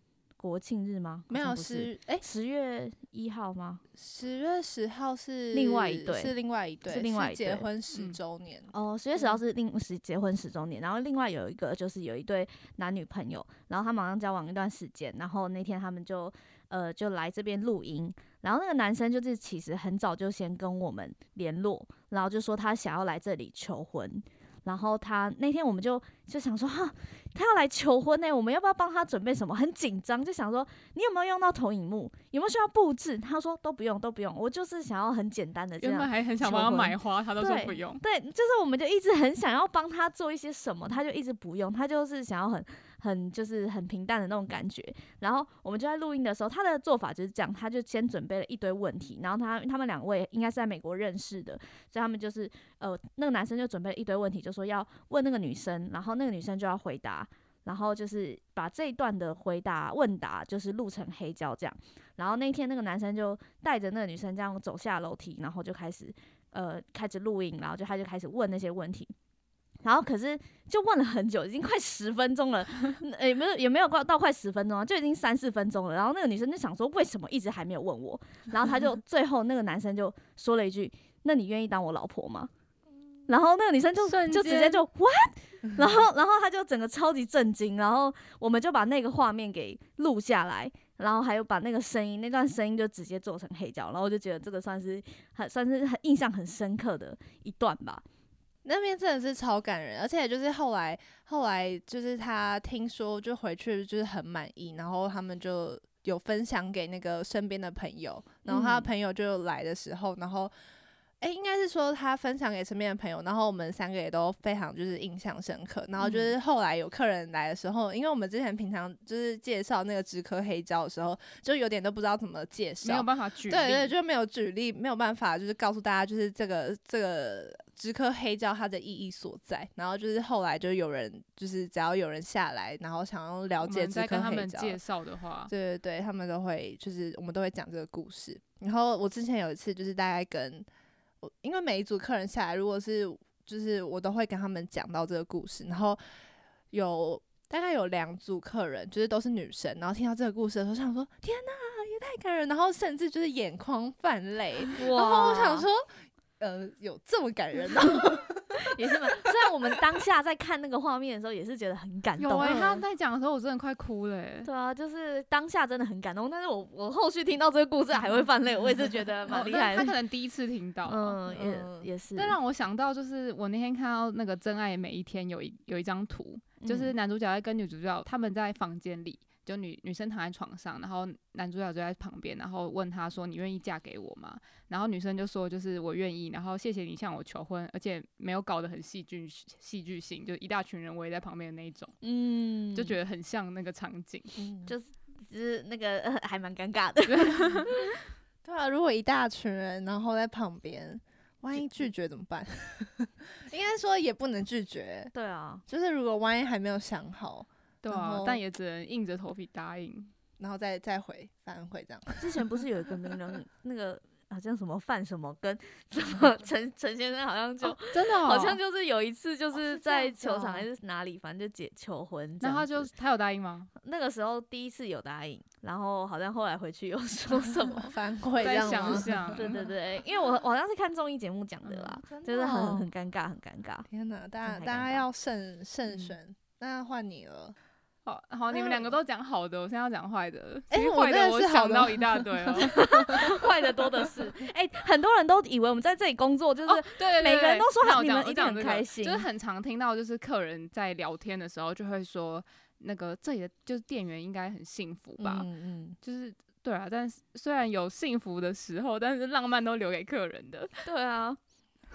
国庆日吗？没好有像不是十哎十月一号吗？十月十号是另外一对是另外一对是另外一对结婚十嗯周年。哦，十月十号是另是结婚十周年，然后另外有一个就是有一对男女朋友，然后他们好像交往一段时间，然后那天他们就呃就来这边录音，然后那个男生就是其实很早就先跟我们联络，然后就说他想要来这里求婚。然后他那天我们就就想说哈，他要来求婚欸呢、我们要不要帮他准备什么？很紧张，就想说你有没有用到投影幕，有没有需要布置？他说都不用，都不用，我就是想要很简单的这原样本还很想求帮他婚买花，他都说对不用。对，就是我们就一直很想要帮他做一些什么，他就一直不用，他就是想要很很就是很平淡的那种感觉。然后我们就在录音的时候，他的做法就是这样，他就先准备了一堆问题，然后他他们两位应该是在美国认识的，所以他们就是呃，那个男生就准备了一堆问题，就说要问那个女生，然后那个女生就要回答。然后就是把这一段的回答问答就是录成黑胶这样。然后那天那个男生就带着那个女生这样走下楼梯，然后就开始呃开始录音，然后就他就开始问那些问题。然后可是就问了很久，已经快十分钟了，呃也没有也没有快到快十分钟啊，就已经三四分钟了。然后那个女生就想说，为什么一直还没有问我？然后他就最后那个男生就说了一句：“那你愿意当我老婆吗？”然后那个女生就瞬就直接间就 what？然后 然后他就整个超级震惊，然后我们就把那个画面给录下来，然后还有把那个声音那段声音就直接做成黑胶，然后我就觉得这个算是很算是很印象很深刻的一段吧。那边真的是超感人，而且就是后来后来就是他听说就回去就是很满意，然后他们就有分享给那个身边的朋友，然后他的嗯朋友就来的时候，然后。诶，应该是说他分享给身边的朋友，然后我们三个也都非常就是印象深刻。然后嗯就是后来有客人来的时候，因为我们之前平常就是介绍那个植科黑胶的时候，就有点都不知道怎么介绍，没有办法举例，对对，就没有举例，没有办法，就是告诉大家，就是这个这个植科黑胶它的意义所在。然后就是后来就有人，就是只要有人下来，然后想要了我解们植在科跟他黑们胶，介绍的话，对对对，他们都会就是我们都会讲这个故事。然后我之前有一次就是大概跟我，因为每一组客人下来，如果是就是我都会跟他们讲到这个故事，然后有。大概有两组客人，就是都是女生，然后听到这个故事的时候，想说：“天哪，也太感人！”然后甚至就是眼眶泛泪。然后我想说，呃，有这么感人吗？也是蛮，虽然我们当下在看那个画面的时候，也是觉得很感有动。哎、嗯他在讲的时候，我真的快哭了、欸。对啊，就是当下真的很感动，但是我我后续听到这个故事还会泛泪，我也是觉得蛮哦厉但害他的可。能第一次听到哦吧。嗯，嗯也也是。这让我想到，就是我那天看到那个《真爱每一天》有一有一张图，就是嗯男主角在跟女主角他们在房间里，就女女生躺在床上，然后男主角就在旁边，然后问她说：“你愿意嫁给我吗？”然后女生就说：“就是我愿意。”然后谢谢你向我求婚，而且没有搞得很戏剧戏剧性，就一大群人围在旁边的那一种，嗯，就觉得很像那个场景。就就是那个、呃还蛮尴尬的。对啊，如果一大群人然后在旁边，万一拒绝怎么办？ 应该说也不能拒绝，对啊，就是如果万一还没有想好，对然啊后，但也只能硬着头皮答应。然后再再回反悔这样。之前不是有一个名人那个。好像什么范什么 跟什么陈陈先生好像就、哦真的、哦，好像就是有一次就哦哦是是这样在子哦，球场还是哪里，反正就结求婚这那样子。他就他有答应吗？那个时候第一次有答应，然后好像后来回去有 说什么 反悔这再样啊想吗？ 想，对对对，因为我我好像是看综艺节目讲的啦，真的就是很哦很尴尬，很尴尬。天哪，大家太尴大家尬要慎慎嗯选。那换你了，好好，你们嗯两个都讲好的，我现在要讲坏的。哎其实我坏真的的我是好想的到一大堆 哦。坏的多 的是。哎、很多人都以为我们在这里工作就是、哦，对对对，每个人对都说那好我你讲们我一定讲很这个开心就是很常听到，就是客人在聊天的时候就会说，那个这里的就是店员应该很幸福吧？嗯嗯，就是对啊，但是虽然有幸福的时候，但是浪漫都留给客人的。对啊，